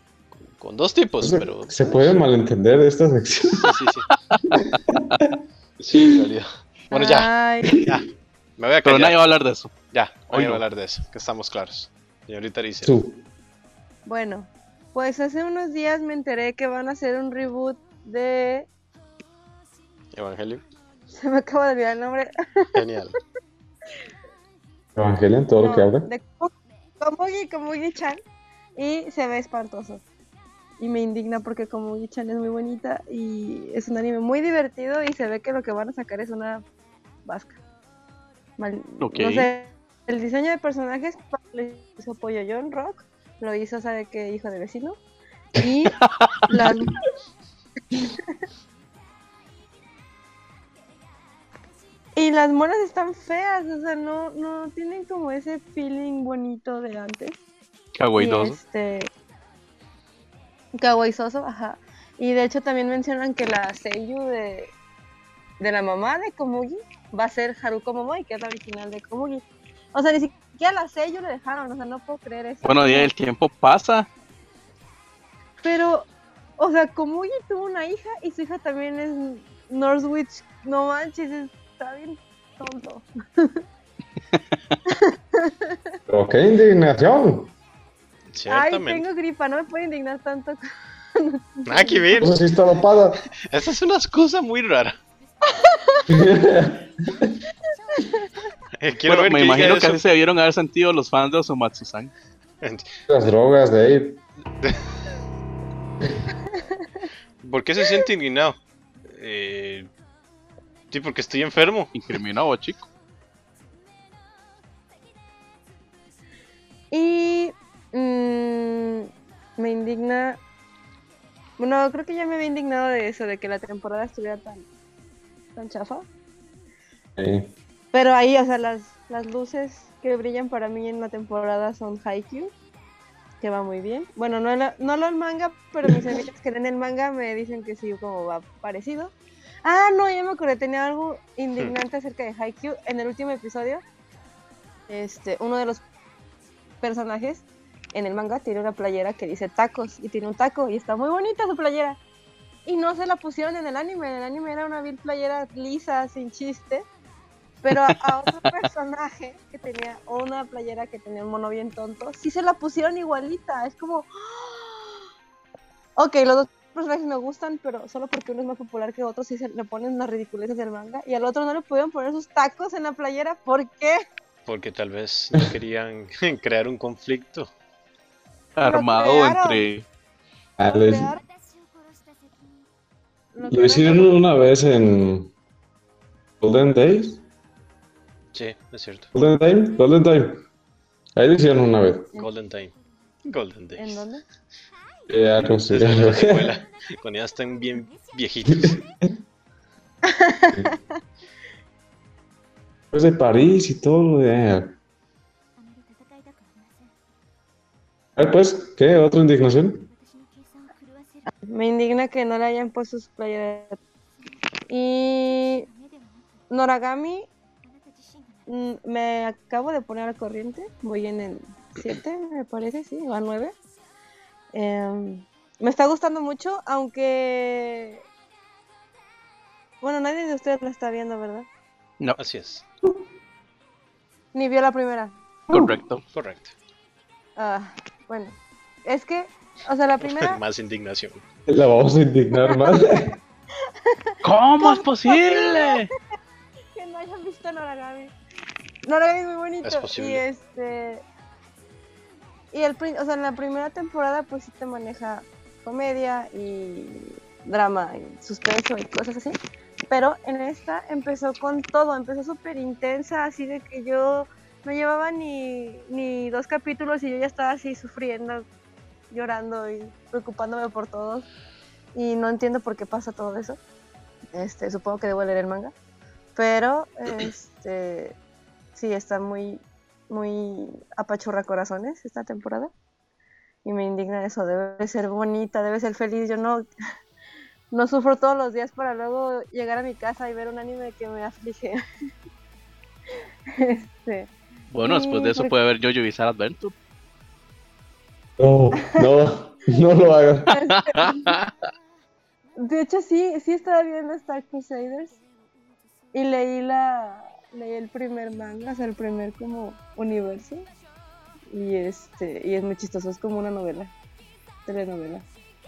con dos tipos, se- pero Se puede malentender esta sección. sí, sí, sí. Sí, en realidad. Bueno, Ah. ya, Ay, ya. Me voy a Pero callar. nadie va a hablar de eso. Ya, Hoy hoy no no. voy a hablar de eso, que estamos claros. Señorita Alicia. Su- bueno, pues hace unos días me enteré que van a hacer un reboot de. Evangelio. Se me acaba de olvidar el nombre. Genial. Evangelion, todo lo que No, habla. De Komugi, Komugi-chan. Y se ve espantoso. Y me indigna porque Komugi-chan es muy bonita y es un anime muy divertido y se ve que lo que van a sacar es una vasca. Mal- Ok. No sé, el diseño de personajes lo hizo Pollo John Rock, lo hizo, ¿sabe qué? Hijo de vecino. Y las... Y las monas están feas, o sea, no, no tienen como ese feeling bonito de antes. Kawaii Y, dos. Este... Kawaii soso, ajá. Y de hecho también mencionan que la seiyu de, de la mamá de Komugi va a ser Haruko Momoi, que es la original de Komugi. O sea, ni siquiera la seiyu le dejaron, o sea, no puedo creer eso. Bueno, ya el tiempo pasa. Pero, o sea, Komugi tuvo una hija y su hija también es Northwich. No manches, está bien tonto. Pero qué indignación. Ay, Ciertamente. tengo gripa, no me puedo indignar tanto. Nada que ver. Eso sí está dopada. Esa es una excusa muy rara. Eh, Quiero Bueno, ver me que diga imagino que eso. así se debieron haber sentido los fans de Osomatsu-san. Las drogas de ahí. ¿Por qué se siente indignado? Eh, sí, porque estoy enfermo. Incriminado, chico. Y mm, me indigna. Bueno, creo que ya me había indignado de eso, de que la temporada estuviera tan, tan chafa. Sí. Pero ahí, o sea, las, las luces que brillan para mí en la temporada son Haikyuu, que va muy bien. Bueno, no, la- no lo el manga, pero mis amigas que leen el manga me dicen que sí, como va parecido. Ah, no, ya me acordé, tenía algo indignante acerca de Haikyuu en el último episodio. Este, uno de los personajes en el manga tiene una playera que dice tacos y tiene un taco y está muy bonita su playera. Y no se la pusieron en el anime, en el anime era una vil playera lisa, sin chiste. Pero a, a otro personaje que tenía una playera que tenía un mono bien tonto, sí se la pusieron igualita. Es como. ¡Ah! Ok, los dos personajes me gustan, pero solo porque uno es más popular que otro, sí se le ponen las ridiculeces del manga. Y al otro no le pudieron poner sus tacos en la playera. ¿Por qué? Porque tal vez no querían crear un conflicto. Armado crearon. entre. Ah, Lo le- crearon- lo Lo crearon hicieron una vez en Golden Days. Sí, es cierto. Golden Time. Golden Time. Ahí lo hicieron una vez. Golden Time. Golden ¿En Days. dónde? Eh, algo así, Desde algo la así. secuela, Cuando ya están bien viejitos. Después de París y todo eh. lo de. A ver, pues, ¿qué? ¿Otra indignación? Me indigna que no le hayan puesto sus playeras. Y. Noragami Mm, Me acabo de poner al corriente. Voy en el 7, me parece, sí, o al 9. Em, me está gustando mucho, aunque. Bueno, nadie de ustedes la está viendo, ¿verdad? No, Así es, Ni vio la primera. correcto. correcto. Ah, bueno, es que, o sea, la primera. Más indignación. La vamos a indignar más. ¿Cómo es posible? gusta Noragami. Noragami es muy bonito. Es posible. y este. Y el, prin- o sea, en la primera temporada, pues sí te maneja comedia y drama y suspenso y cosas así. Pero en esta empezó con todo, empezó súper intensa, así de que yo no llevaba ni, ni dos capítulos y yo ya estaba así sufriendo, llorando y preocupándome por todos. Y no entiendo por qué pasa todo eso. Este, supongo que debo leer el manga. Pero este sí está muy muy apachurra corazones esta temporada. Y me indigna eso, debe ser bonita, debe ser feliz. Yo no no sufro todos los días para luego llegar a mi casa y ver un anime que me aflige. este, Bueno, después de eso Sí, puede haber Jojo Bizarre Adventure. No, no, no lo hagas. De hecho, sí, sí estaba viendo Star Crusaders y leí la leí el primer manga, o sea, el primer como universo. Y este, y es muy chistoso, es como una novela, telenovela.